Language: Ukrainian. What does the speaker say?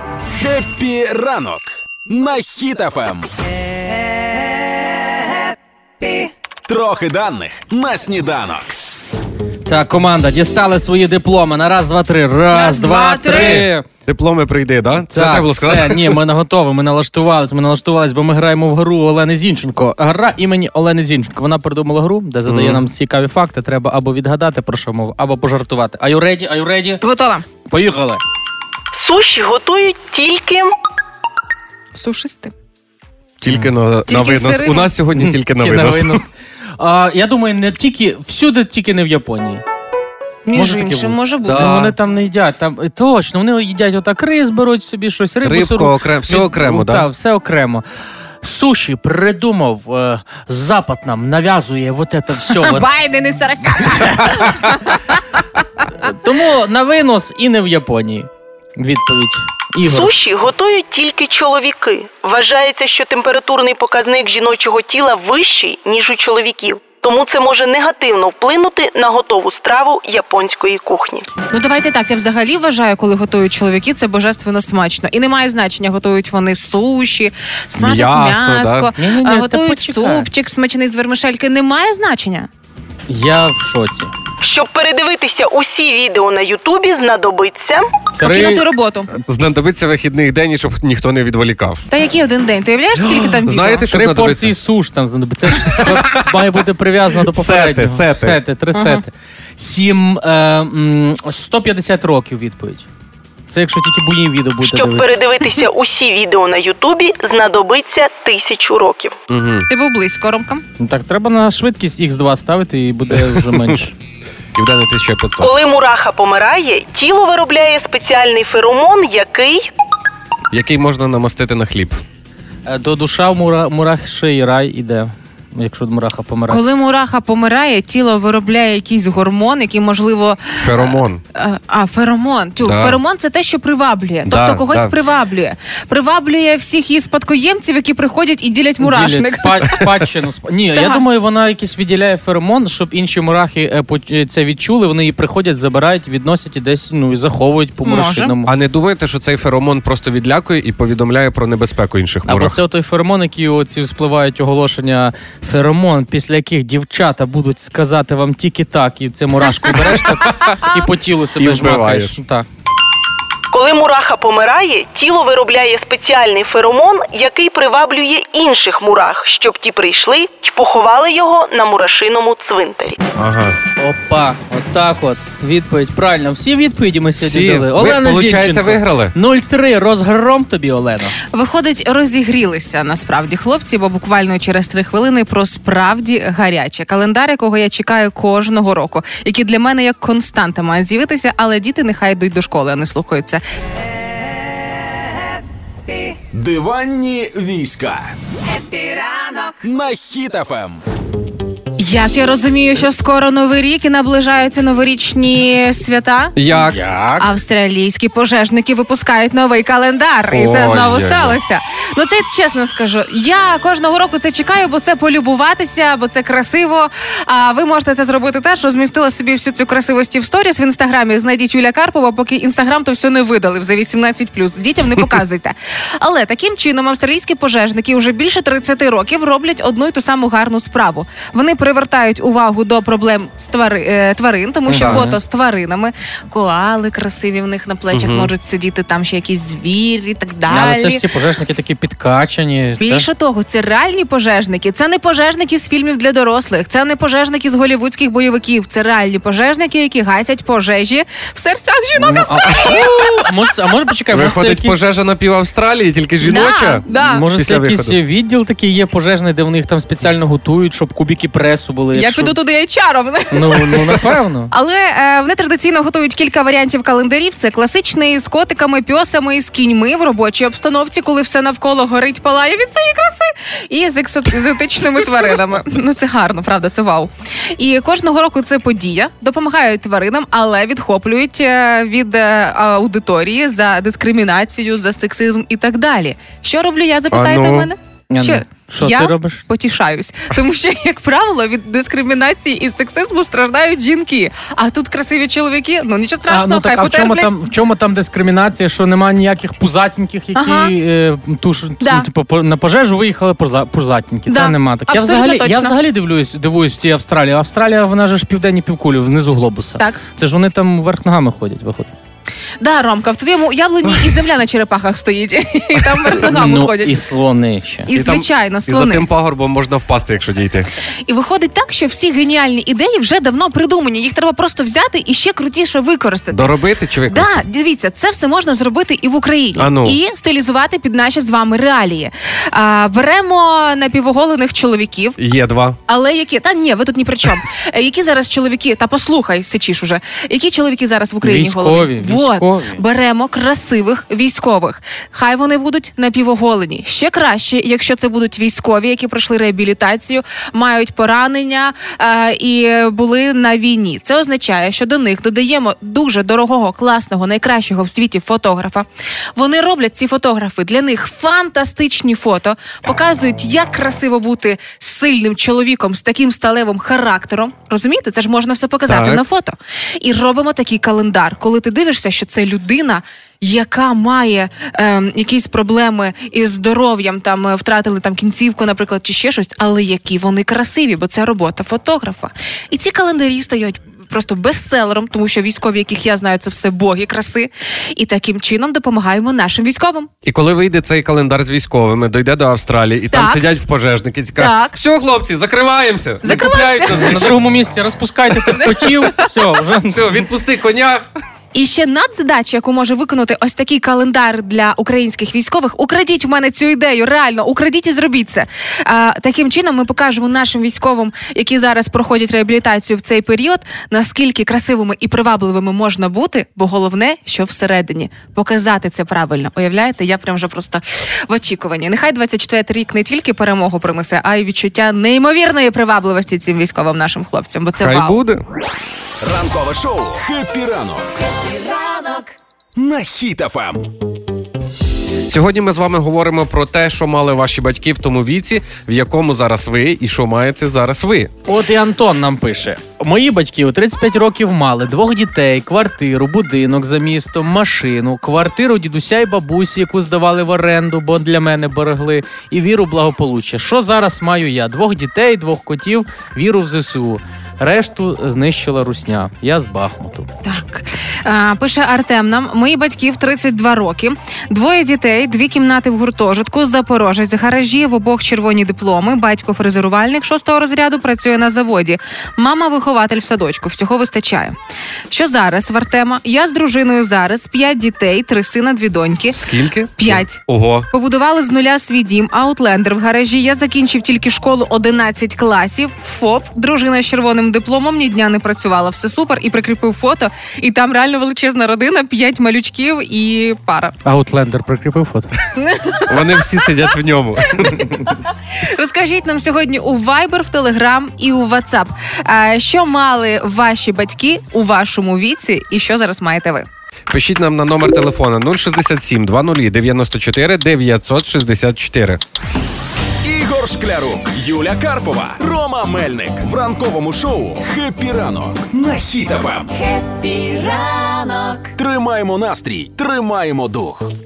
Хеппі ранок на Хіт-ФМ. Трохи даних на сніданок. Так, команда дістали свої дипломи на раз, два, три. Раз, Раз, два, два, три. Дипломи прийде, да? Це Так, треба було сказати. все, ні, ми не готові, ми налаштувалися, ми налаштувалися, бо ми граємо в гру Олени Зінченко. Гра імені Олени Зінченко. Вона придумала гру, де задає нам цікаві факти. Треба або відгадати про що мова, або пожартувати. Are you ready? Are you ready? Готова. Поїхали. Суші готують тільки Сушисти. Тільки на, Тільки на винос. сирими. У нас сьогодні тільки на Тільки на винос. А, я думаю, не тільки всюди, тільки не в Японії. Між Може іншим, може бути. Да. Та Вони там не їдять. Там е, точно, вони їдять отак рис, беруть собі щось, рибу Рибку сиру. окремо, все окремо, да? Так, все окремо. Суші придумав, е, Запад нам нав'язує вот это все. Байден і Сарасян. Тому на винос і не в Японії. Відповідь. Ігор. суші готують тільки чоловіки. Вважається, що температурний показник жіночого тіла вищий ніж у чоловіків. Тому це може негативно вплинути на готову страву японської кухні. Ну давайте так. Я взагалі вважаю, коли готують чоловіки, це божественно смачно. І немає значення, готують вони суші, смажать М'ясо, м'ясо, да? Готують супчик смачений з вермишельки. Немає значення. Я в шоці. Щоб передивитися усі відео на Ютубі, знадобиться Покинути роботу. Знадобиться вихідний день, і щоб ніхто не відволікав. Та який один день? Ти уявляєш, скільки там відео? Знаєте, що Три знадобиться? порції суш там знадобиться. Це ж має бути прив'язано до попереднього. Сети, сети. Сети, три сети. Сім, е, м, 150 років відповідь. Це якщо тільки буї відео буде щоб дивитися. передивитися усі відео на Ютубі, знадобиться тисячу років. Угу. Ти був близько, Ромка. Ну, Так, треба на швидкість X2 ставити і буде вже менше. На 1500. Коли мураха помирає, тіло виробляє спеціальний феромон, який Який можна намастити на хліб. Е, До душа в мура, мурах ще й рай іде, якщо мураха помирає. Коли мураха помирає, тіло виробляє якийсь гормон, який можливо. Феромон. е, А, феромон. Тю, Да. феромон це те, що приваблює. Да, тобто когось да. приваблює. Приваблює всіх її спадкоємців, які приходять і ділять мурашник. Ділять спа- спадщину. Сп- Ні, я думаю, вона якийсь виділяє феромон, щоб інші мурахи е, по- е, це відчули. Вони її приходять, забирають, відносять і десь ну і заховують по мурашиному. А не думаєте, що цей феромон просто відлякує і повідомляє про небезпеку інших Або це той феромон, який оці спливають оголошення феромон, після яких дівчата будуть сказати вам тільки так, і це мурашку береш так і по тілу себе І вбиваєш. жмакаєш. Так. Коли мураха помирає, тіло виробляє спеціальний феромон, який приваблює інших мурах, щоб ті прийшли й поховали його на мурашиному цвинтарі. Ага. Опа, отак от. Відповідь. Правильно, всі відповіді ми сьогодні Всі. дали. Ви, Олена получається, Зінченко. виграли? 0-3, розгром тобі, Олено. Виходить, розігрілися насправді хлопці, бо буквально через три хвилини про справді гаряче. Календар, якого я чекаю кожного року, який для мене як константа має з'явитися, але діти нехай йдуть до школи, а не слухаються. Диванні війська. Епіранок на Ем. хітафем. Як я розумію, що скоро новий рік і наближаються новорічні свята. Як? Як? Австралійські пожежники випускають новий календар, і це Ой, знову ой, ой. сталося. Ну це чесно скажу. Я кожного року це чекаю, бо це полюбуватися, бо це красиво. А ви можете це зробити теж. Розмістила собі всю цю красивості в сторіс в інстаграмі. Знайдіть Юля Карпова, поки інстаграм то все не видалив за 18+. Дітям не показуйте. Але таким чином австралійські пожежники вже більше 30 років роблять одну й ту саму гарну справу. Вони привертають увагу до проблем з твари, е, тварин, тому що Так. фото з тваринами, коали красиві в них на плечах можуть сидіти, там ще якісь звірі і так далі. Але це ж всі пожежники такі підкачані. Це- Більше того, це реальні пожежники. Це не пожежники з фільмів для дорослих, це не пожежники з голівудських бойовиків. Це реальні пожежники, які гасять пожежі в серцях жінок. Ну, а, а, може, а може почекай, може це Виходить пожежа на пів Австралії, тільки жіноча? Да, да. може це після якийсь виходу. відділ такий є пожежний, де вони їх там спеціально готують, щоб кубики пресу були. Я якщо- піду туди HR-ом. Ну, ну напевно. Але е, вони традиційно готують кілька варіантів календарів. Це класичний з котиками, пьосами, з кіньми в робочій обстановці, коли все навколо горить, палає від цієї краси, і з екзотичними тваринами. Ну це гарно, правда, це вау. І кожного року це подія, допомагають тваринам, але відхоплюють е, від е, аудиторії за дискримінацію, за сексизм і так далі. Що роблю я? Запитаєте А ну? в мене? Я Що, не- що я ти робиш? потішаюсь, тому що, як правило, від дискримінації і сексизму страждають жінки. А тут красиві чоловіки. Ну нічого А, страшного, ну, так, хай а в чому потерплять. там в чому там дискримінація, що немає ніяких пузатеньких, які Ага. е, туш, Да. ну, типу, по- на пожежу виїхали пуза- пузатенькі. Да, Та нема так. Я взагалі, я точно. взагалі дивлюсь, дивуюсь всій Австралії. Австралія, вона ж південні півкулі, внизу глобуса. Так. Це ж вони там вверх ногами ходять, виходить. Да, Ромка, в твоєму яблуні і земля на черепахах стоїть, і там ногами ну, ходять. і слони ще. І, там- звичайно, І за слони. тим пагорбом можна впасти, якщо дійти. І виходить так, що всі геніальні ідеї вже давно придумані. Їх треба просто взяти і ще крутіше використати. Доробити чи використати? Да, дивіться, це все можна зробити і в Україні, А ну. і стилізувати під наші з вами реалії. А, беремо напівоголених чоловіків, Є два. Але які та ні, ви тут ні при чому. Е, Які зараз чоловіки, та послухай, сичиш уже. Які чоловіки зараз в Україні Військові, голені? Військові. Беремо красивих військових. Хай вони будуть напівоголені. Ще краще, якщо це будуть військові, які пройшли реабілітацію, мають поранення е, і були на війні. Це означає, що до них додаємо дуже дорогого, класного, найкращого в світі фотографа. Вони роблять ці фотографи для них фантастичні фото, показують, як красиво бути сильним чоловіком з таким сталевим характером. Розумієте, це ж можна все показати Так. на фото. І робимо такий календар, коли ти дивишся, що це людина. Яка має ем, якісь проблеми із здоров'ям, там е, втратили там кінцівку, наприклад, чи ще щось, але які вони красиві, бо це робота фотографа. І ці календарі стають просто бестселером, тому що військові, яких я знаю, це все боги краси. І таким чином допомагаємо нашим військовим. І коли вийде цей календар з військовими, дойде до Австралії, і там сидять в пожежники, і Так. кажуть, все, хлопці, закриваємося. Закриваємося. На другому місці розпускайте тих котів, все, вже Все, відпусти коня. І ще надзадача, яку може виконати ось такий календар для українських військових. Украдіть в мене цю ідею. Реально, украдіть і зробіть це. А, таким чином ми покажемо нашим військовим, які зараз проходять реабілітацію в цей період, наскільки красивими і привабливими можна бути. Бо головне, що всередині показати це правильно. Уявляєте, я прям вже просто в очікуванні. Нехай 24 рік не тільки перемогу принесе, а й відчуття неймовірної привабливості цим військовим нашим хлопцям. Бо це Хай вау. буде. Ранкове шоу «Хеппі ранок» на Ем. хітафам. Сьогодні ми з вами говоримо про те, що мали ваші батьки в тому віці, в якому зараз ви, і що маєте зараз ви. От і Антон нам пише: Мої батьки у 35 років мали двох дітей, квартиру, будинок за містом, машину, квартиру дідуся і бабусі, яку здавали в оренду, бо для мене берегли, і віру в благополуччя. Що зараз маю я? Двох дітей, двох котів, віру в ЗСУ. Решту знищила русня. Я з Бахмуту. Так а, пише Артем нам. Мої батьків 32 роки, двоє дітей, дві кімнати в гуртожитку, Запорожець, гаражі в обох червоні дипломи. Батько фрезерувальник шостого розряду працює на заводі. Мама вихователь в садочку. Всього вистачає. Що зараз в Артема? Я з дружиною зараз, п'ять дітей, три сина, дві доньки. Скільки? П'ять. Ого. Побудували з нуля свій дім, аутлендер в гаражі. Я закінчив тільки школу 11 класів. ФОП, дружина з червоним дипломом, ні дня не працювала. Все супер. І прикріпив фото. І там реально величезна родина, п'ять малючків і пара. Аутлендер прикріпив фото. Вони всі сидять в ньому. Розкажіть нам сьогодні у Viber, в Telegram і у WhatsApp, е, що мали ваші батьки у вашому віці, і що зараз маєте ви. Пишіть нам на номер телефона 067 20 94 964. Ігор Шклярук, Юля Карпова, Рома Мельник в ранковому шоу «Хеппі ранок» на Хіт-ФМ. Тримаємо настрій, тримаємо дух.